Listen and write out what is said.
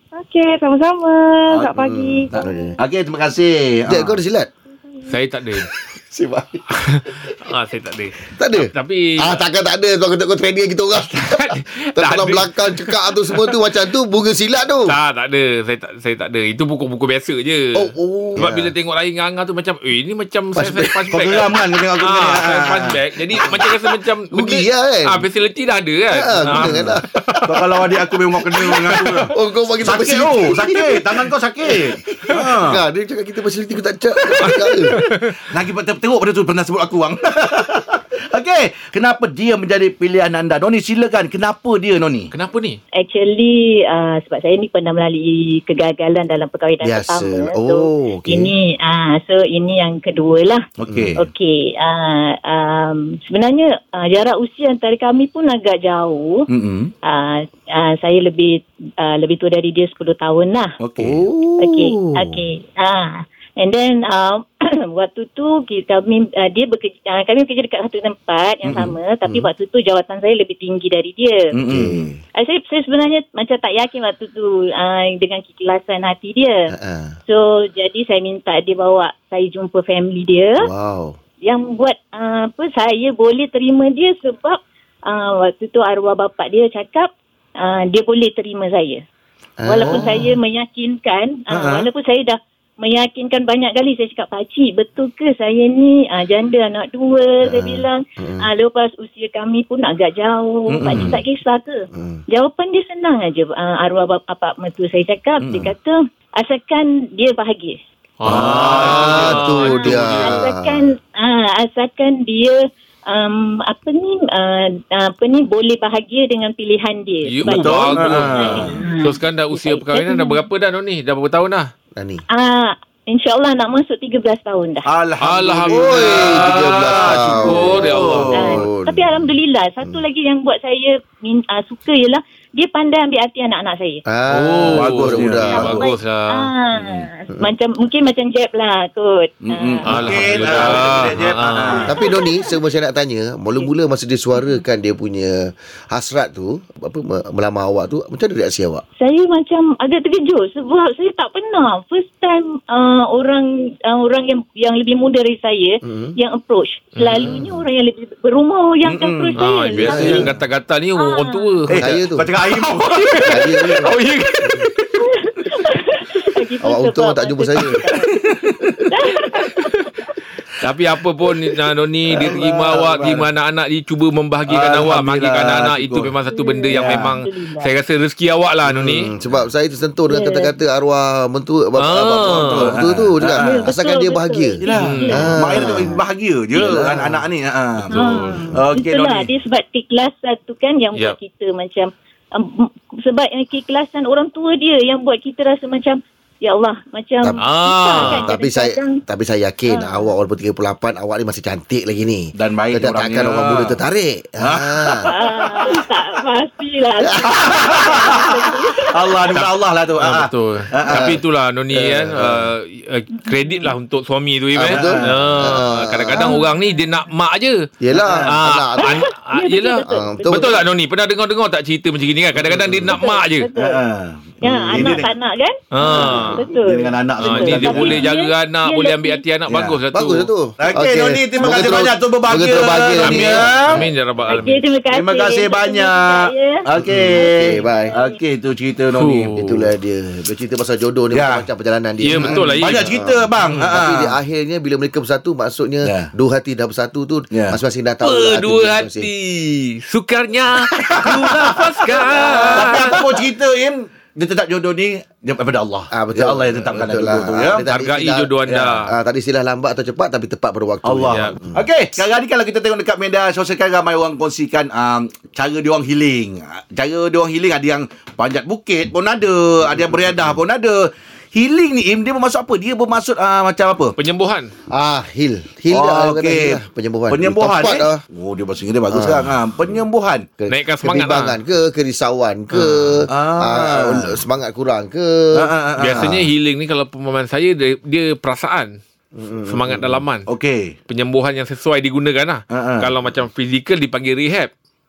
Okey, sama-sama. Selamat pagi. Okey. Okey, terima kasih. Jack, Ah. kau ada silat? Saya tak ada. Nasib baik. ah, saya tak ada. Tak ada. Tapi- ah takkan tak ada kau kata kau trainer kita orang. Tak Tertolong ada. belakang cekak tu semua tu macam tu bunga silat tu. ah, Tak, tak ada. Saya tak saya tak ada. Itu buku-buku biasa je. Oh, oh. Sebab Ya. bila tengok lain nganga tu macam, "Eh, ini macam saya saya Flashback. Kau flashback." geram kan Kau tengok aku Ah, ni. saya Ah. flashback. Jadi macam rasa macam Rugi benda- lah kan? Ah, facility dah ada kan. Ha, guna kan lah. Kau kalau adik aku memang kena dengan aku lah. Oh kau bagi tak Sakit bersih. oh, sakit. Tangan kau sakit. Ha. Ha, dia cakap kita facility aku tak cakap. Tak cakap. Lagi ter- teruk pada tu pernah sebut aku bang. Okey, kenapa dia menjadi pilihan anda? Noni silakan. Kenapa dia Noni? Kenapa ni? Actually uh, sebab saya ni pernah melalui kegagalan dalam perkahwinan Biasa. pertama. Oh, so okey. ini ah uh, so ini yang kedua lah. Okey. Okey, uh, um, sebenarnya uh, jarak usia antara kami pun agak jauh. Hmm. Uh, uh, saya lebih uh, lebih tua dari dia 10 tahun lah. Okey. Oh. Okey, okey. Ah, and then um, waktu tu ki- kami uh, dia bekerja uh, kami bekerja dekat satu tempat yang sama tapi waktu tu jawatan saya lebih tinggi dari dia. Hmm. Ah, saya, saya sebenarnya macam tak yakin waktu tu uh, dengan keikhlasan hati dia. Ha. So jadi saya minta dia bawa saya jumpa family dia Wow. yang buat uh, apa saya boleh terima dia sebab uh, waktu tu arwah bapak dia cakap uh, dia boleh terima saya. Walaupun saya meyakinkan, uh, Ha-ha. walaupun saya dah meyakinkan banyak kali saya cakap pakcik betul ke saya ni uh, janda anak dua saya bilang uh, lepas usia kami pun agak jauh Mm-mm. pakcik tak kisah ke Hmm. Jawapan dia senang aja. Uh, arwah bap- apa mertua saya cakap, hmm. dia kata asalkan dia bahagia. Ah, tu dia. Ya. Asalkan uh, asalkan dia um, apa ni uh, apa ni boleh bahagia dengan pilihan dia. You Sebab Ya, betul. dia- Bagus. Ah. So sekarang dah usia perkahwinan dah berapa dah Noni? Dah berapa tahun dah? Nani. Ah, insyaallah nak masuk 13 tahun dah. Oi, Alhamdulillah. 13 tahun. Syukur ya Allah. Ah, tapi alhamdulillah satu lagi yang buat saya min, ah, suka ialah dia pandai ambil hati anak-anak saya. Ah, Oh, bagus dia. mudah. Ah, bagus lah. Ah, macam mungkin macam Jeb lah kot. Hmm, Mm-mm. Ah. Alhamdulillah. Ah. Tapi Doni, semua saya nak tanya, mula-mula masa dia suarakan dia punya hasrat tu, apa me- melamar awak tu, macam mana reaksi awak? Saya macam agak terkejut sebab saya tak pernah first time uh, orang uh, orang yang yang lebih muda dari saya Mm. yang approach. Selalunya Hmm. orang yang lebih berumur yang Mm-mm. approach Ah, saya. biasa Tapi- yang kata-kata ni oh, orang tua. Eh, Saya tu. Kau cakap air pun. Saya ni, Oh, ya. tapi tu awak untung sebab tak jumpa masa- saya. Tapi apa pun nah, Noni dia terima awak, terima anak-anak dia cuba membahagiakan awak, bahagikan anak-anak itu syukur. memang satu benda yang Ya. memang saya rasa rezeki awak lah Noni. Hmm, sebab saya tersentuh dengan Ya. kata-kata arwah mentua bapa Ah. abang mentua tu dia Ya, cakap, betul, asalkan dia betul. bahagia. Yelah. Ah. Mak ayah tengok bahagia je anak-anak ni. Ha. So, Ah, Okey, Itulah Noni. dia sebab keikhlasan tu kan yang buat Yap. kita macam um, sebab yang keikhlasan orang tua dia yang buat kita rasa macam ya Allah macam Tapi- susah Ah, kan Tapi saya kadang-kadang. Ah. tapi saya yakin awak walaupun 38 awak ni masih cantik lagi ni. Dan baik Kita orangnya. takkan orang muda tertarik. Ha. Ah, tak lah." pastilah Allah, ni Allah lah tu. Ah, Ah, betul. Tapi itulah Noni kan uh, uh, kredit lah untuk suami tu Im, Ah, eh. betul. Ah, kadang-kadang orang ni dia nak mak je. Yelah, anak Ah, tu. an- ah, Ya, betul, yelah. betul. Ah, Betul, betul tak Noni? Pernah dengar-dengar tak cerita macam gini kan? Kadang-kadang dia nak mak je. Betul. Ah. Ya, Hmm, anak ini tak nak kan? Ha. Betul. Dia dengan anak Ah, tu. ni dia Tapi boleh dia- jaga anak, dia boleh lebih- ambil hati anak Ya. bagus lah tu. Bagus tu. Okey, Noni, terima Moga kasih terus- banyak tu berbahagia. moga terus bahagia, Noni, Noni. ya. Amin ya rabbal Okey, alamin. terima kasih. ya. Terima kasih Untuk banyak. jemput saya. Okey. Okey, bye. Okey, tu cerita Noni. Fuh. Itulah dia. Dia cerita pasal jodoh ni Ya. macam perjalanan dia. Hmm. Ya betul lah Im. Banyak cerita bang. Ha. Ah. Tapi dia akhirnya bila mereka bersatu maksudnya Ya. dua hati dah bersatu tu Ya. masing-masing dah tahu. lah Apa hati dua masing-masing. hati Sukarnya Ku Tapi nafaskan apa pun cerita Im Dia tetap jodoh ni Dia daripada Allah Ah, betul. Dia Ya Allah yang tetapkan Betul jodoh lah. tu Ah, ya dia tak- Hargai jodoh anda Ah, tadi istilah lambat atau cepat tapi tepat pada waktu. Allah. Ya. Okey, sekarang ni kalau kita tengok dekat media sosial kan ramai orang kongsikan um, cara dia orang healing. Cara dia orang healing ada yang panjat bukit pun ada, ada yang beriadah pun ada. Healing ni Im dia bermaksud apa? Dia bermaksud uh, macam apa? Penyembuhan Ah, heal. Heal dah, Oh, okey. kata heal lah. Penyembuhan. Penyembuhan Tepat eh. dah. Oh, dia bahasa Inggeris dia bagus sekarang. Ha. Penyembuhan. Ke, Naikkan semangat Kebimbangan ke, kerisauan ke, lah. Ah. ah. semangat kurang ke. Ha, ha, ha, ha. Biasanya healing ni Kalau pemahaman saya Dia, dia perasaan Semangat dalaman Okey. Penyembuhan yang sesuai digunakan lah Oh. Ah, ah. Kalau macam fizikal Dipanggil rehab